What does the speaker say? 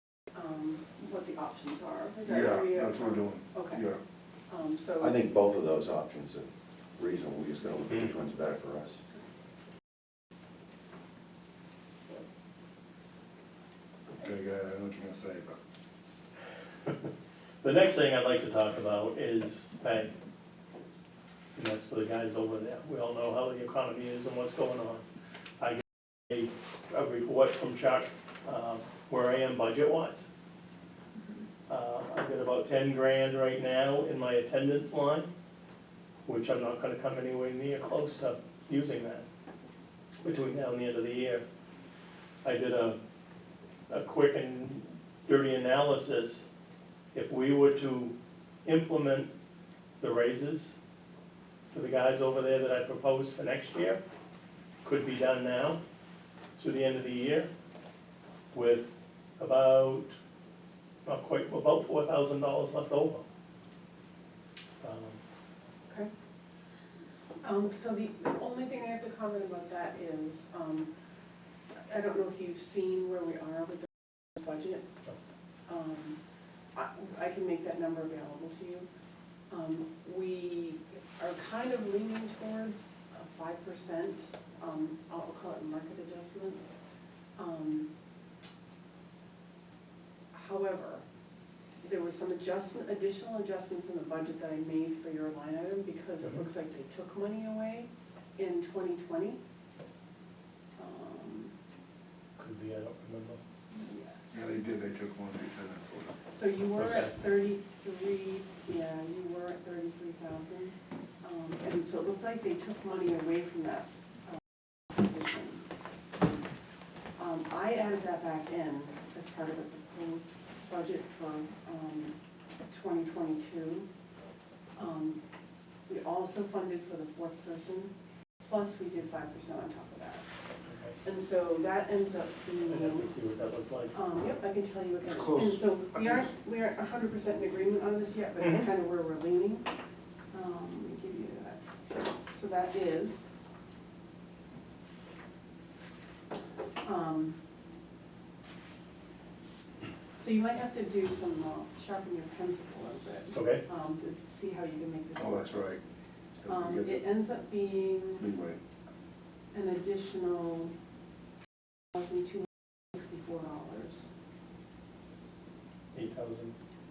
um, what the options are. Is that where we yeah, are? that's what we're doing, Okay, yeah. um, so. I think both of those options are reasonable, we're just gonna look at which one's better for us. Okay, yeah, I know what you're gonna say, but the next thing I'd like to talk about is pay. And that's for the guys over there. We all know how the economy is and what's going on. I got a, a report from Chuck, um, where I am budget-wise. Uh, I've got about ten grand right now in my attendance line, which I'm not gonna come anywhere near close to using that. Between now and the end of the year. I did a, a quick and dirty analysis. If we were to implement the raises for the guys over there that I proposed for next year, could be done now through the end of the year with about, not quite, about four thousand dollars left over. Um, Okay. Um, so the, the only thing I have to comment about that is, um, I don't know if you've seen where we are with the budget. Um, I, I can make that number available to you. Um, we are kind of leaning towards a five percent, um, I'll call it market adjustment. Um, However, there was some adjustment, additional adjustments in the budget that I made for your line item because it Mhm. looks like they took money away in twenty twenty. Um, Could be, I don't remember. yeah, they did, they took one, they said that's what. So you were at Okay. thirty-three, yeah, you were at thirty-three thousand. Um, and so it looks like they took money away from that, um, position. Um, I added that back in as part of the proposed budget for, um, twenty twenty-two. Um, we also funded for the fourth person, plus we did five percent on top of that. Okay. And so that ends up And being. then we see what that looked like. Um, yep, I can tell you again. It's close. And so we aren't, we aren't hundred percent in agreement on this yet, but it's Mhm. Mm-hmm. kind of where we're leaning. Um, let me give you that. So, so that is. Um. So you might have to do some, uh, sharpen your pencil a little bit, Okay, um, to see how you can make this Oh, work. that's right. Mm. Don't Um, forget it the ends up being Leeway, an additional thousand two hundred sixty-four dollars. eight thousand.